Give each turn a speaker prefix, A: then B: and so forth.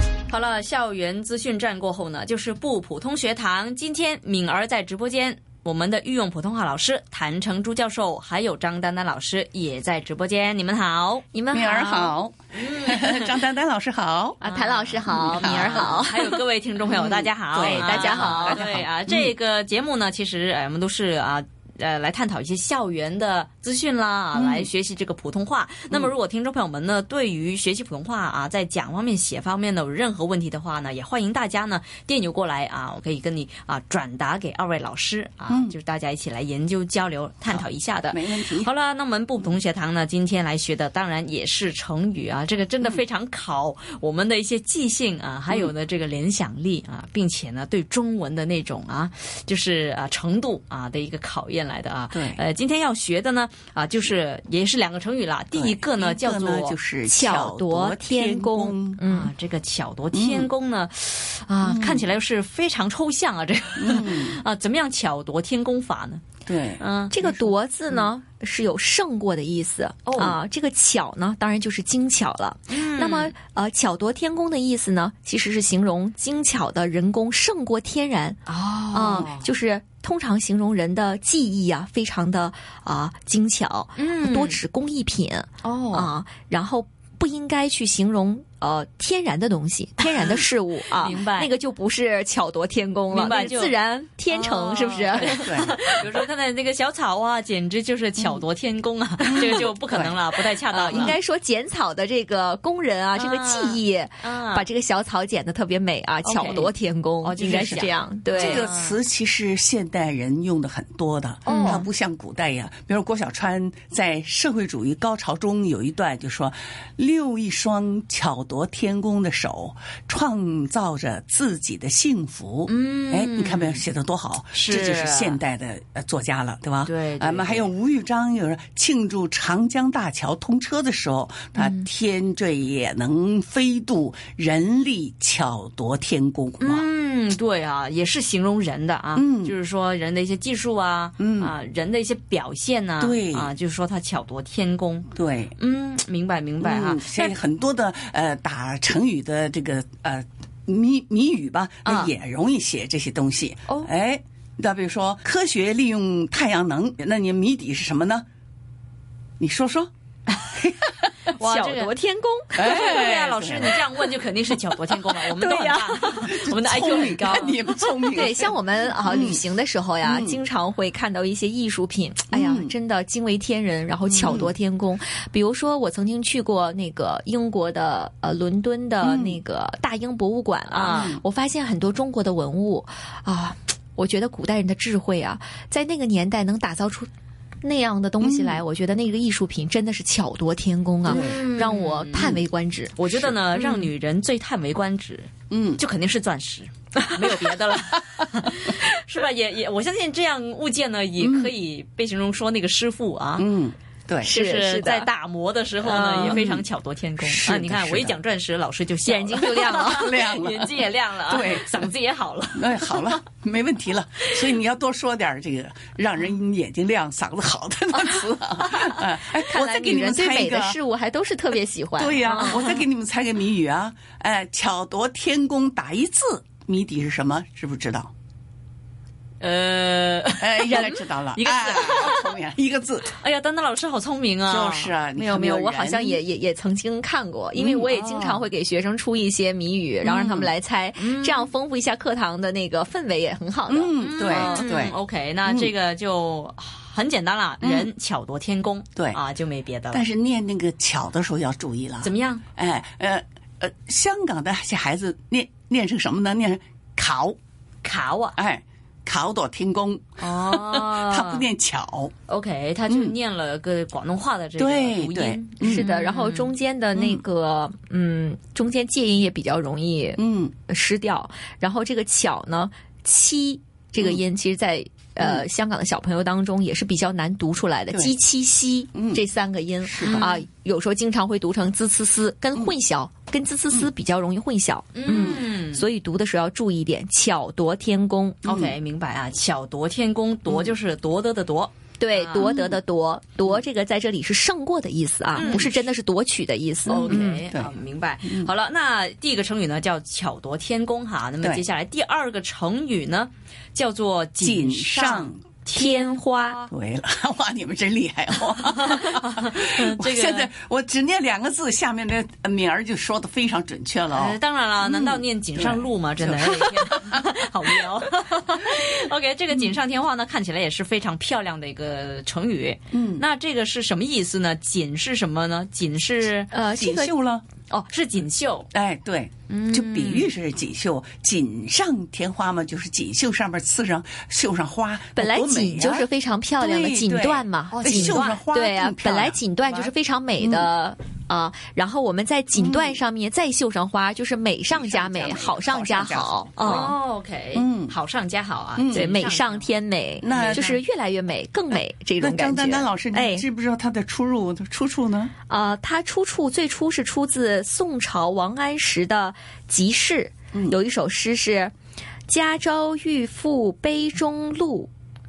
A: 好了，校园资讯站过后呢，就是不普通学堂。今天敏儿在直播间，我们的御用普通话老师谭成珠教授，还有张丹丹老师也在直播间。你们好，
B: 你们
C: 敏儿。好，嗯张丹丹老师 好，
B: 啊，谭老师好，敏儿好，
A: 还有各位听众朋友，大家好，
B: 对
A: 啊
B: 大家好
A: 对啊，这个节目呢，其实呃我们都是啊。呃，来探讨一些校园的资讯啦，啊来学习这个普通话。那么，如果听众朋友们呢，对于学习普通话啊，在讲方面、写方面呢，有任何问题的话呢，也欢迎大家呢电邮过来啊，我可以跟你啊转达给二位老师啊，就是大家一起来研究、交流、探讨一下的。
C: 没问 题。
A: 好了，那我们不同学堂呢，今天来学的当然也是成语啊，这个真的非常考我们的一些记性啊，还有呢这个联想力啊，并且呢对中文的那种啊，就是啊程度啊的一个考验来的啊。
C: 对
A: 呃，今天要学的呢啊，就是也是两个成语啦。第一个呢
C: 第一
A: 叫
C: 个
A: 做
C: 就是
A: 巧夺天工。
C: 工，
A: 嗯、啊，这个巧夺天工呢，啊，看起来是非常抽象啊，这个、 啊，怎么样巧夺天工法呢？
C: 对，
A: 嗯、
B: 这个“夺”字呢是有胜过的意思
A: 哦嗯
B: 啊，这个“巧”呢当然就是精巧了。那么呃，巧夺天工的意思呢，其实是形容精巧的人工胜过天然
A: 哦
B: 啊、
C: 嗯
B: 就是通常形容人的技艺啊非常的啊、精巧，
A: 嗯
B: 多指工艺品啊、
A: 哦
B: 然后不应该去形容。呃，天然的东 西，天然的事物啊，
A: 明白
B: 那个就不是巧夺天工了，
A: 明白
B: 那是
A: 就
B: 自然天成，
A: 哦
B: 是不 是？
C: 对，
A: 比如说刚才那个小草啊，简直就是巧夺天工啊，这个就不可能了，不太恰当
B: 啊，
C: 嗯
A: 了。
B: 应该说剪草的这个工人啊，这个技艺，
A: 啊
B: 把这个小草剪得特别美啊，
A: OK
B: 巧夺天工，
A: 哦就是
B: 应该是这样。对，
C: 这个词其实现代人用的很多的，
A: 哦
C: 它不像古代呀。比如郭小川在社会主义高潮中有一段就说：“六一双巧夺天工的手，创造着自己的幸福。”
A: 嗯
C: 哎，你看没有，写的多好，
A: 是
C: 这就是现代的呃作家了，对吧？
A: 对对
C: 俺啊们还有吴玉章，有人庆祝长江大桥通车的时候，他
A: 嗯
C: 天坠也能飞渡，人力巧夺天工啊。
A: 嗯，对啊，也是形容人的啊，
C: 嗯
A: 就是说人的一些技术啊，
C: 嗯
A: 啊，人的一些表现呐、
C: 对
A: 啊，就是说他巧夺天工。
C: 对，
A: 嗯，明白明白啊
C: 嗯，。所以很多的呃打成语的这个呃谜谜语吧，
A: 啊
C: 那也容易写这些东西。
A: 哦
C: 哎，那比如说科学利用太阳能，那你谜底是什么呢？你说说。
A: 哇
B: 巧
A: 这个
B: 夺天工。
C: 哎
A: 对啊，老师，你这样问就肯定是巧夺天工了。我们都很
B: 对呀
A: 大， 我们的 IQ
C: 聪
A: 很
C: 明
A: 高。啊
C: 看你们聪明。
B: 对，像我们啊、旅行的时候呀，
C: 嗯
B: 经常会看到一些艺术品，哎呀，
C: 嗯
B: 真的惊为天人，然后巧夺天工。比如说，我曾经去过那个英国的呃伦敦的
C: 嗯
B: 那个大英博物馆啊，
A: 嗯
B: 我发现很多中国的文物啊，我觉得古代人的智慧啊，在那个年代能打造出。那样的东西来，我觉得那个艺术品真的是巧夺天工啊，让我叹为观止。
A: 我觉得呢，让女人最叹为观止，
C: 嗯，
A: 就肯定是钻 石，没有别的了， 是吧？也也，我相信这样物件呢，也可以被形容说那个师傅啊。
C: 嗯，对，
A: 就是是
B: 是的
A: 在打磨的时候呢，
B: 嗯
A: 也非常巧夺天工
C: 是
A: 啊！
C: 的
A: 你看，
C: 是的
A: 我一讲钻石，老师就笑了
B: 眼睛就亮了
C: 亮了
A: 眼睛也亮了啊，
C: 对
A: 嗓子也好了。
C: 哎，好了，没问题了。所以你要多说点儿这个让人眼睛亮、嗓子好的那词啊。哎哎，
B: 看
C: 我
B: 来
C: 再给
B: 女
C: 你
B: 人
C: 们
B: 对
C: 猜一
B: 美
C: 个
B: 的。事物还都是特啊别喜欢。
C: 对呀、我再给你们猜个谜语啊，哎，巧夺天工打一字，谜底是什么？知不知道？
A: 呃，
C: 哎， 应该知道了，
A: 一个字
C: 哎好聪明，一个字，
A: 哎呀，丹丹老师好聪明啊！
C: 就是啊，
B: 没有没有，我好像
C: 也。
B: 也也也曾经看过，因为
C: 嗯
B: 我也经常
C: 哦
B: 会给学生出一些谜语，然后让他们来猜，这样丰富一下课堂的那个氛围也很好的。
C: 嗯，对对
A: 嗯，OK，那这个就很简单了，人巧夺天工，
C: 对
A: 啊，就没别的了
C: 但。是念那个“巧”的时候要注意了。
A: 怎么样？
C: 哎呃呃，香港的这孩子念念成什么呢？念成“考
A: 卡哇”，
C: 哎，“考朵天工”，
B: 啊
A: 哦，
C: 他不念“巧
A: OK，他就念了个广东话的这
C: 嗯
A: 个
C: 对
A: 读
C: 对
A: 音，
B: 嗯是
C: 嗯
B: 的，然后中间的那个，嗯，中间介音也比较容易”。
C: 嗯，
B: 失掉，然后这个巧呢，七这
C: 嗯
B: 个音，其实在呃香港的小朋友当中也是比较难读出来的，
C: 对
B: 鸡七西
C: 嗯
B: 这三个音
C: 是的嗯
B: 啊，有时候经常会读成滋呲丝，跟混淆，跟滋呲丝比较容易混淆，
A: 嗯
B: 所以读的时候要注意一点，巧夺天工。
C: 嗯
B: 哦
A: OK，明白啊，巧夺天工，夺就是夺得的夺，
B: 对
A: 啊，
B: 夺得的夺，夺这个在这里是胜过的意思啊，
C: 嗯
B: 不是真的是夺取的意
C: 哦
B: 思。嗯
A: OK，
C: 对嗯
A: 啊，明白。好了，那第一个成语呢叫巧夺天工哈，那么
C: 对
A: 接下来第二个成语呢叫做
C: 锦
A: 上
C: 上
B: 天花，
C: 对了， 哇，你们真厉害哦！ 我
A: 这个
C: 现在我只念两个字，下面的名儿就说的非常准确了
A: 呃，
C: 哦。
A: 当然了，难道念锦上路吗？真的，哎呀 好无聊。OK，这个
C: 嗯
A: 锦上添花呢，看起来也是非常漂亮的一个成语。嗯，那这个是什么意思呢？锦是什么呢？锦是
B: 呃，这
C: 锦
B: 个嗯
C: 绣了，
A: 哦，是锦绣。
C: 哎，对，就比喻是锦绣，锦上添花嘛，就是锦绣上面刺上绣上花，
B: 本来
C: 多美啊
B: 锦
C: 呀
B: 就是非常漂亮的
C: 对
B: 锦缎嘛
C: 啊对，哦
B: 锦
C: 绣上花
B: 对啊
C: 更，漂
B: 本来
C: 亮嗯
B: 锦缎就是非常美的。啊，然后我们在锦缎上面再绣上花，就是美上加
C: 美上
B: 美，
C: 加美
B: 好上
C: 好
B: 加
C: 上加
B: 好
C: 好
B: 啊。
A: 哦，OK，
C: 嗯
A: 好上加好啊，
C: 嗯
B: 对，美上
A: 加
B: 添美，
C: 那
B: 就是越来越美，更美这
C: 那
B: 种感
C: 张
B: 觉。
C: 丹丹老师，
B: 哎
C: 你，知不知道它的出入出处呢？
B: 呃，它出处最初是出自宋朝王安石的集市，
A: 嗯
B: 有一首诗是“家朝欲赋杯中露，